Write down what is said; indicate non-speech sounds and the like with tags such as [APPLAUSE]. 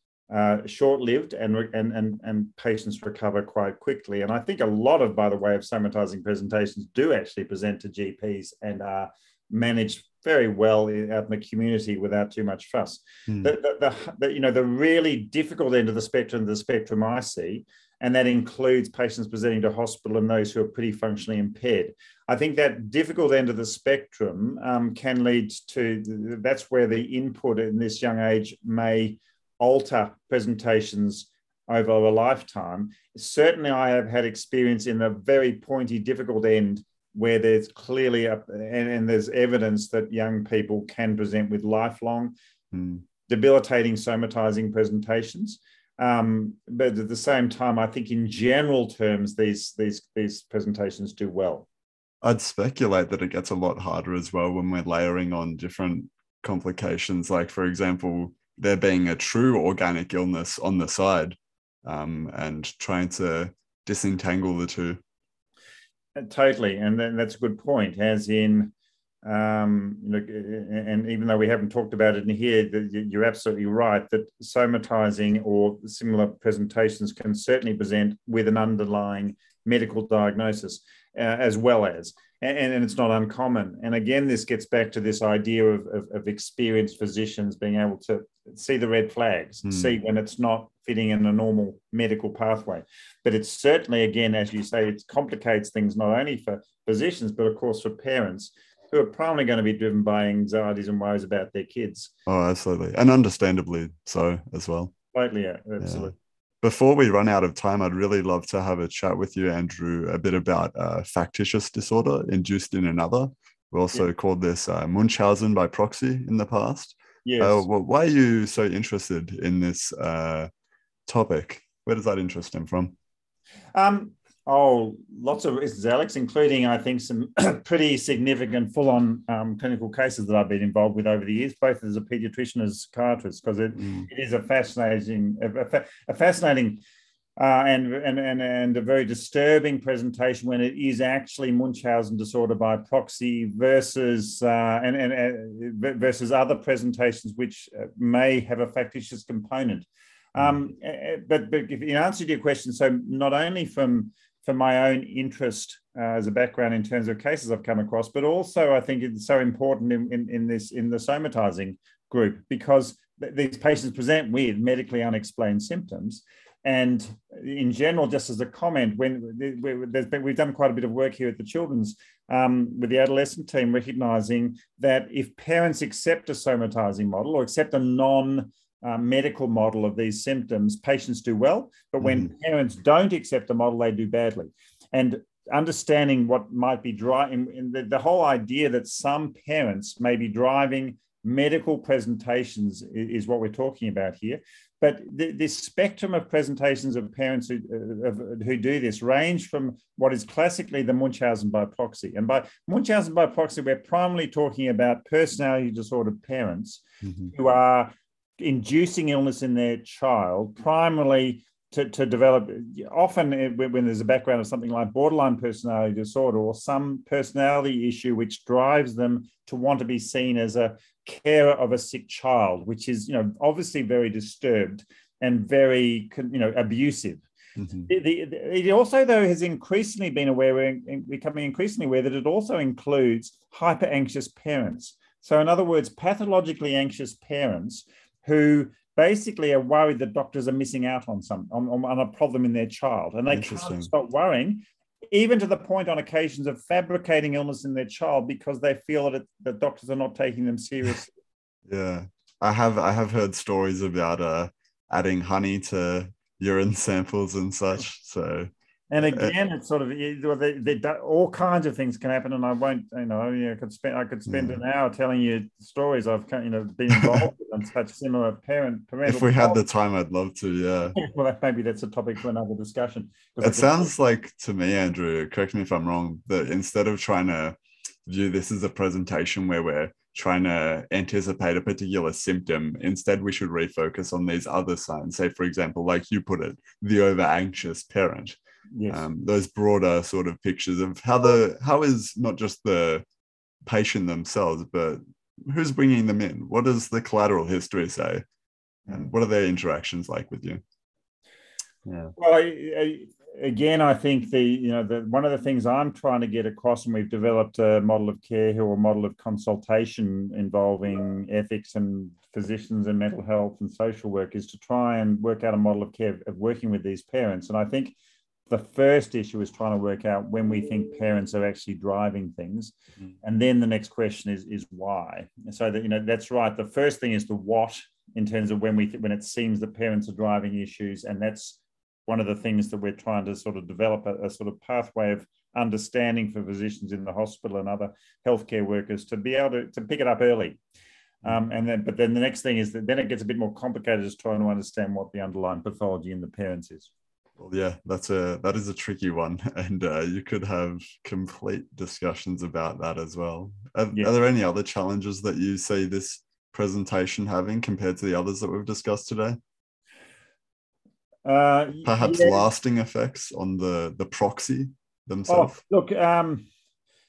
uh, short-lived and, and, and, and patients recover quite quickly. And I think a lot of, by the way, of somatizing presentations do actually present to GPs and are managed very well out in the community without too much fuss. Mm. The, the, the, the, you know, the really difficult end of the spectrum, the spectrum I see, and that includes patients presenting to hospital and those who are pretty functionally impaired. I think that difficult end of the spectrum um, can lead to that's where the input in this young age may alter presentations over a lifetime. Certainly, I have had experience in the very pointy, difficult end where there's clearly a, and, and there's evidence that young people can present with lifelong mm. debilitating somatizing presentations. Um, but at the same time, I think in general terms, these these these presentations do well. I'd speculate that it gets a lot harder as well when we're layering on different complications. Like, for example, there being a true organic illness on the side um, and trying to disentangle the two. Uh, totally. And that's a good point, as in, um, you know, and even though we haven't talked about it in here, you're absolutely right that somatizing or similar presentations can certainly present with an underlying medical diagnosis uh, as well as and, and, it's not uncommon. And again, this gets back to this idea of, of, of experienced physicians being able to see the red flags, mm. see when it's not fitting in a normal medical pathway. But it's certainly, again, as you say, it complicates things not only for physicians, but of course for parents who are primarily going to be driven by anxieties and worries about their kids. Oh, absolutely. And understandably so as well. Totally, yeah, absolutely. Yeah. Before we run out of time, I'd really love to have a chat with you, Andrew, a bit about uh, factitious disorder induced in another. We also yeah. called this uh, Munchausen by proxy in the past. Yes. Uh, well, why are you so interested in this uh, topic? Where does that interest stem from? Um, Oh, lots of reasons, Alex, including I think some [CLEARS THROAT] pretty significant full-on um, clinical cases that I've been involved with over the years, both as a paediatrician as a psychiatrist, because it, mm. it is a fascinating, a, a fascinating uh, and, and, and, and a very disturbing presentation when it is actually Munchausen disorder by proxy versus uh, and, and uh, versus other presentations which uh, may have a factitious component. Mm. Um, but, but in answer to your question, so not only from for my own interest uh, as a background in terms of cases I've come across, but also I think it's so important in, in, in this in the somatizing group because th- these patients present with medically unexplained symptoms. And in general, just as a comment, when there's been, we've done quite a bit of work here at the children's um, with the adolescent team, recognizing that if parents accept a somatizing model or accept a non uh, medical model of these symptoms, patients do well. But when mm. parents don't accept the model, they do badly. And understanding what might be driving the, the whole idea that some parents may be driving medical presentations is, is what we're talking about here. But the, this spectrum of presentations of parents who, uh, of, who do this range from what is classically the Munchausen by proxy. And by Munchausen by proxy, we're primarily talking about personality disordered parents mm-hmm. who are inducing illness in their child, primarily to, to develop, often when there's a background of something like borderline personality disorder or some personality issue which drives them to want to be seen as a carer of a sick child, which is, you know, obviously very disturbed and very, you know, abusive. Mm-hmm. The, the, it also, though, has increasingly been aware, becoming increasingly aware that it also includes hyper anxious parents. So, in other words, pathologically anxious parents who basically are worried that doctors are missing out on some on, on a problem in their child, and they can't stop worrying, even to the point on occasions of fabricating illness in their child because they feel that it, that doctors are not taking them seriously. [LAUGHS] Yeah, I have I have heard stories about uh, adding honey to urine samples and such. So and uh, again, it's sort of they, they, all kinds of things can happen, and I won't, you know, I could spend I could spend yeah. an hour telling you stories I've you know been involved with and such similar parent parental. If we had the time, I'd love to. Yeah. [LAUGHS] well, maybe that's a topic for another discussion. It sounds like to me, Andrew. Correct me if I'm wrong. That instead of trying to view this as a presentation where we're trying to anticipate a particular symptom. Instead, we should refocus on these other signs. Say, for example, like you put it, the over anxious parent yes. um, those broader sort of pictures of how the how is not just the patient themselves, but who's bringing them in? What does the collateral history say, and what are their interactions like with you? Yeah. Well, I, I, again, I think the you know the one of the things I'm trying to get across, and we've developed a model of care here, or a model of consultation involving ethics and physicians and mental health and social work, is to try and work out a model of care of working with these parents. And I think the first issue is trying to work out when we think parents are actually driving things mm. and then the next question is is why so that you know that's right the first thing is the what in terms of when we when it seems that parents are driving issues and that's one of the things that we're trying to sort of develop a, a sort of pathway of understanding for physicians in the hospital and other healthcare workers to be able to, to pick it up early mm. um, and then, but then the next thing is that then it gets a bit more complicated, is trying to understand what the underlying pathology in the parents is. Well, yeah, that's a that is a tricky one, [LAUGHS] and uh, you could have complete discussions about that as well. Are, yeah. are, there any other challenges that you see this presentation having compared to the others that we've discussed today? Uh, Perhaps yeah. lasting effects on the the proxy oh, themselves. Oh, look, um,